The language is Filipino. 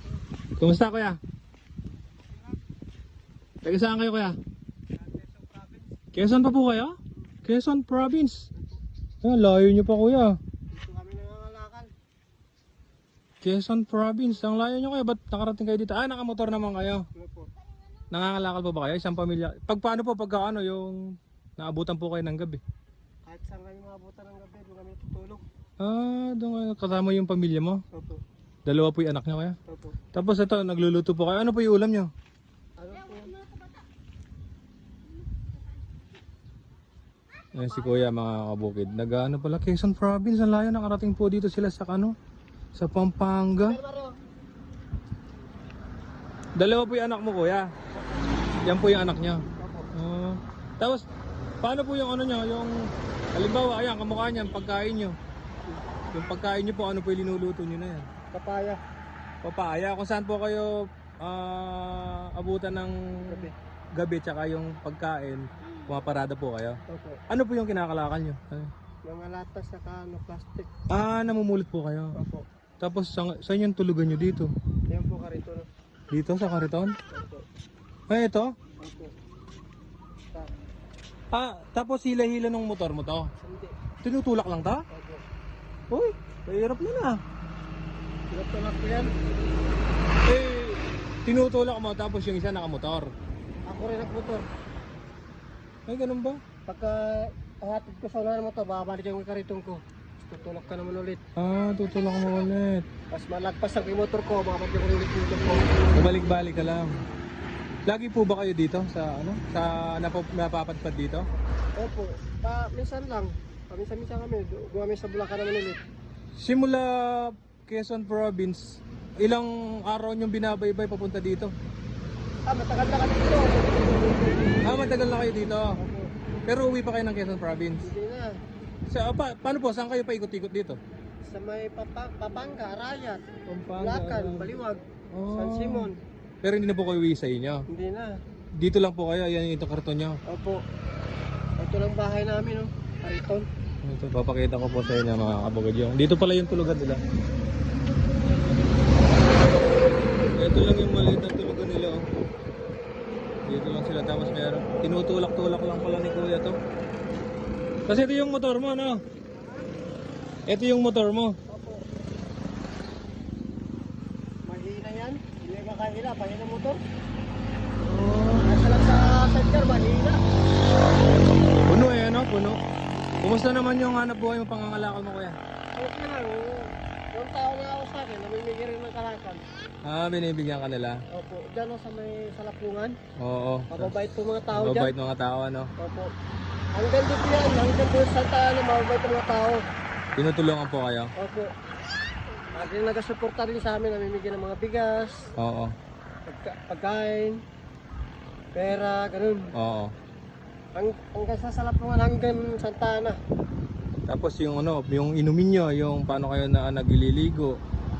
kumusta kuya? Taga saan kayo kuya? Quezon pa po kayo? Quezon Province. Ah, layo nyo pa kuya. Dito kami nangangalakal. Quezon Province. Ang layo nyo kayo. Ba't nakarating kayo dito? Ah, nakamotor naman kayo. Ano po? Nangangalakal pa ba kayo? Isang pamilya. Pag paano po pagka ano yung naabutan po kayo ng gabi? Kahit saan kami maabutan ng gabi, doon kami tutulog. Ah, doon kayo kasama yung pamilya mo. Opo. Dalawa po yung anak nyo kaya. Opo. Tapos ito, nagluluto po kayo. Ano po yung ulam nyo? Ano po? Ayan si Kuya mga kabukid. Nag ano pala, Quezon Province. Ang layo nakarating po dito sila sa ano? Sa Pampanga. Dalawa po yung anak mo Kuya. Yan po yung anak niya. Ah, tapos, paano po yung ano nyo? Yung, halimbawa, ayan, kamukha niyan, pagkain nyo. Yung pagkain nyo po, ano po yung linuluto nyo na yan? Papaya. Papaya, kung saan po kayo ah, abutan ng Gabi. gabi tsaka yung pagkain, pumaparada po kayo. Opo. Ano po yung kinakalakal nyo? Ay. Mga latas na ano, plastic. Ah, namumulot po kayo. Opo. Tapos sa, saan yung tulugan nyo dito? Yan po karito. no? Dito sa kariton? Opo. Ay, ito? Opo. Ta Ah, tapos hila-hila ng motor mo to. hindi. Tinutulak lang ta? Opo. Uy, mahirap na na. Tinutulak ko yan. Eh, tinutulak mo tapos yung isa nakamotor. Ako rin nagmotor. Ay, ganun ba? Pagka hatid ko sa unahan mo to, babalik yung karitong ko. Tutulak ka naman ulit. Ah, tutulak mo ulit. Mas malagpas ang motor ko, babalik yung ulit dito ko. Bumalik-balik ka lang. Lagi po ba kayo dito sa ano? Sa napap napapadpad dito? Opo. Pa, minsan lang. Paminsan-minsan kami. Kami sa Bulacan naman ulit. Simula Quezon Province, ilang araw niyong binabaybay papunta dito? Ah, matagal na kami dito. Ah, matagal na kayo dito. Pero uwi pa kayo ng Quezon Province. Hindi na. Sa, pa, paano po? Saan kayo paikot-ikot dito? Sa may Papa, Papanga, Pampanga. Bulacan, Baliwag, Oh. San Simon. Pero hindi na po kayo uwi sa inyo. Hindi na. Dito lang po kayo, yan yung ito karton nyo. Opo. Ito lang bahay namin, oh. Kariton. Ito, papakita ko po sa inyo mga kabugad yung. Dito pala yung tulugan nila. Ito lang yung maliit na tulugan nila. Oh. Dito lang sila tapos meron. Tinutulak-tulak lang pala ni kuya to. Kasi ito yung motor mo, no? Ito yung motor mo. Opo. Mahina yan. Hindi makahila. Mahina motor. Nasa lang sa sidecar, mahina. Puno eh, no? Puno. Kumusta naman yung hanap buhay mo pangangalakal mo, kuya? Okay lang. Yung tao na ako sa akin, namimigay rin ng kalakan. Ah, binibigyan ka nila. Opo. Diyan oh, sa may salapungan. Oo. Mababait po mga tao dyan. Mababait mga tao, ano? Opo. Hanggang dito yan, hanggang doon sa Santa Ana, mababait mga tao. Tinutulungan po kayo? Opo. Lagi nagasuporta rin sa amin, namimigay ng mga bigas, Oo. pagka, pagkain, pera, ganun. Oo. Hang, hanggang sa Salapungan, hanggang Santa Ana. Tapos yung ano, yung inumin nyo, yung paano kayo na nagililigo.